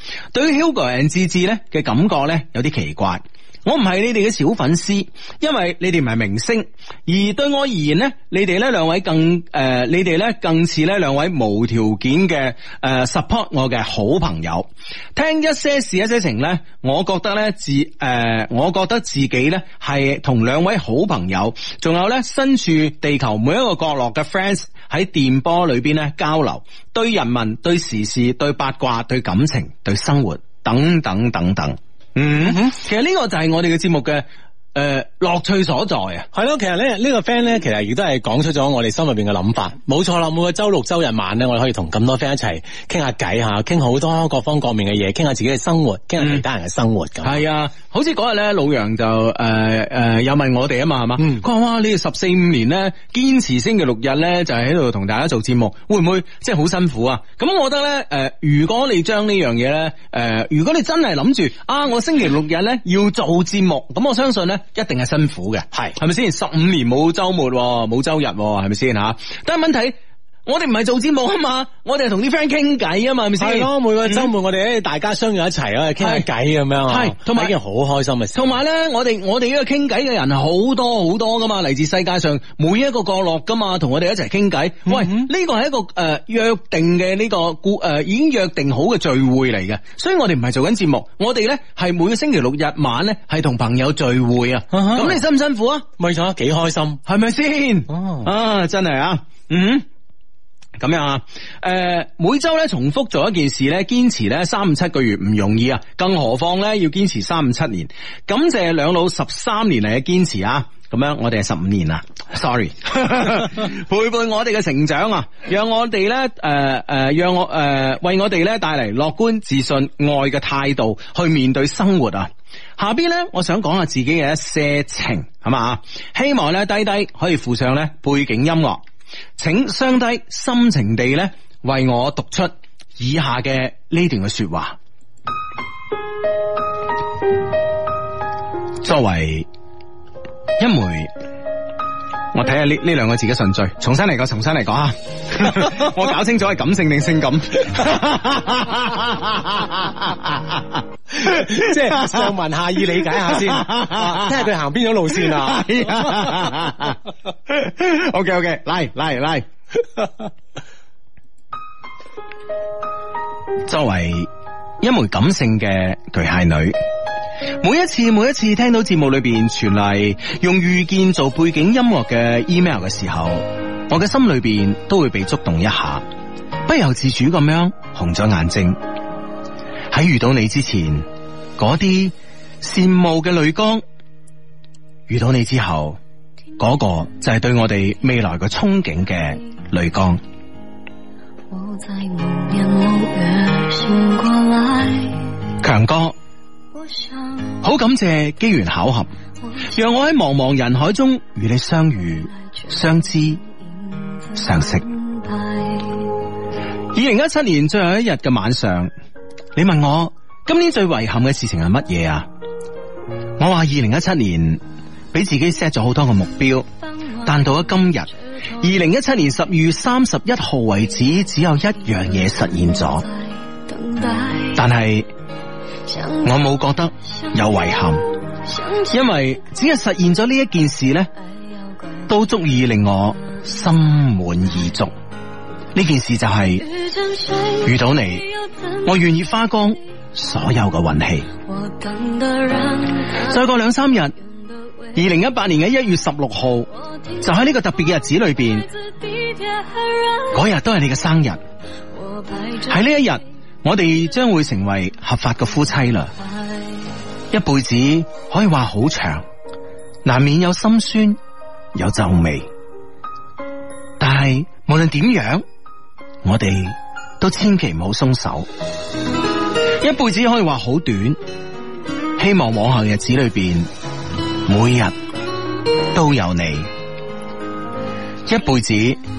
對於 Hugo and 志志咧嘅感覺咧有啲奇怪。我唔係你哋嘅小粉絲，因為你哋唔係明星，而對我而言呢，你哋呢兩位更诶、呃你哋呢更似呢兩位無條件嘅诶、呃 support 我嘅好朋友。聽一些事一些情呢，我覺得呢自诶、我覺得自己呢係同兩位好朋友，仲有呢身處地球每一個角落嘅 friends 喺電波裏邊呢交流，對人民、對時事、對八卦、對感情、對生活等等等等。嗯，其實呢個就係我哋嘅節目嘅诶樂趣所在啊。係咯，其實咧呢個 friend 咧，其實亦都係講出咗我哋心入邊嘅諗法。冇錯啦，每個周六周日晚咧，我哋可以同咁多 friend 一齊傾下偈吓，傾好多各方各面嘅嘢，傾下自己嘅生活，傾下其他人嘅生活咁。系啊，好似嗰日咧，老楊就呃诶诶有問我哋啊嘛，係嘛？嗯佢話哇，你哋十四五年咧，堅持星期六日咧，就係喺度同大家做節目，會唔會即係好辛苦啊？咁我覺得咧，诶，如果你將呢樣嘢咧，诶，如果你真係諗住啊，我星期六日咧要做節目，咁我相信咧一定係辛苦嘅，係係咪先？十五年冇周末喎，冇周日喎，係咪先吓？但係問題。我哋唔係做節目啊嘛，我哋係同啲 friend 傾偈啊嘛，係咪先？系咯，每個周末我哋咧大家相約一齊啊，傾下係偈咁樣啊，係同埋係一件好開心嘅事。同埋咧，我哋我哋呢個傾偈嘅人係好多好多噶嘛，嚟自世界上每一個角落噶嘛，同我哋一齊傾偈。喂，呢個係一個诶、呃、约定嘅呢、個固诶、已經約定好嘅聚會嚟嘅，所以我哋唔係做緊節目，我哋咧係每個星期六日晚咧係同朋友聚會啊。啊哈咁你辛唔辛苦啊？咪咗幾開心，係咪先？哦啊，真係啊，嗯。咁樣啊，诶、每周咧重複做一件事咧，堅持咧三五七個月唔容易啊，更何況咧要堅持三五七年。感謝兩老十三年嚟嘅堅持啊！咁樣我哋係十五年啦，sorry，陪伴我哋嘅成長啊，讓我哋咧诶诶，让我诶、呃為我哋咧帶嚟樂觀、自信、愛嘅態度去面對生活啊！下邊咧，我想講下自己嘅一些情，係嘛？希望咧低低可以附上咧背景音樂。请相低深情地咧为我读出以下嘅呢段嘅说话。作为一枚，我睇下呢呢两个字嘅顺序，重新嚟过，重新嚟讲啊！ 我搞清楚系感性定性感。 即係上文下意理解 下先，啊睇下佢行邊種路線啊。 O K O K，嚟嚟嚟。作為一枚感性嘅巨蟹女，每一次每一次聽到節目裏邊傳嚟用遇見做背景音樂嘅 email 嘅時候，我嘅心裏邊都會被觸動一下，不由自主咁樣紅咗眼睛。喺遇到你之前，嗰啲羨慕嘅淚光；遇到你之後，嗰、個就係對我哋未來嘅憧憬嘅淚光。我在无言无语醒过来，強哥，我想好感謝機緣巧合，我讓我喺茫茫人海中與你相遇、相知。常識二零一七年最後一日嘅晚上，你問我今年最遺憾嘅事情係乜嘢啊？我話二零一七年俾自己 set 咗好多個目標，但到咗今日，二零一七年十二月三十一號為止，只有一樣嘢實現咗，等待，但係想我冇覺得有遺憾，想起因為只係實現咗呢一件事呢。还要怪都足以令我心滿意足。呢件事就係遇见谁，遇到你，又怎我願意花光所有嘅運氣。我等的人，再過兩三日，二远的未零一八年嘅一月十六號，我听就喺呢個特別嘅日子裏来邊，自地铁和人，嗰日都係你嘅生日。我排着喺呢一日，我哋將會成為合法嘅夫妻啦。排，一輩子可以話好長，難免有心酸，有皺眉。但係無論點樣，我哋都千祈唔好鬆手。一輩子可以話好短，希望往後日子裏邊，每日都有你。一輩子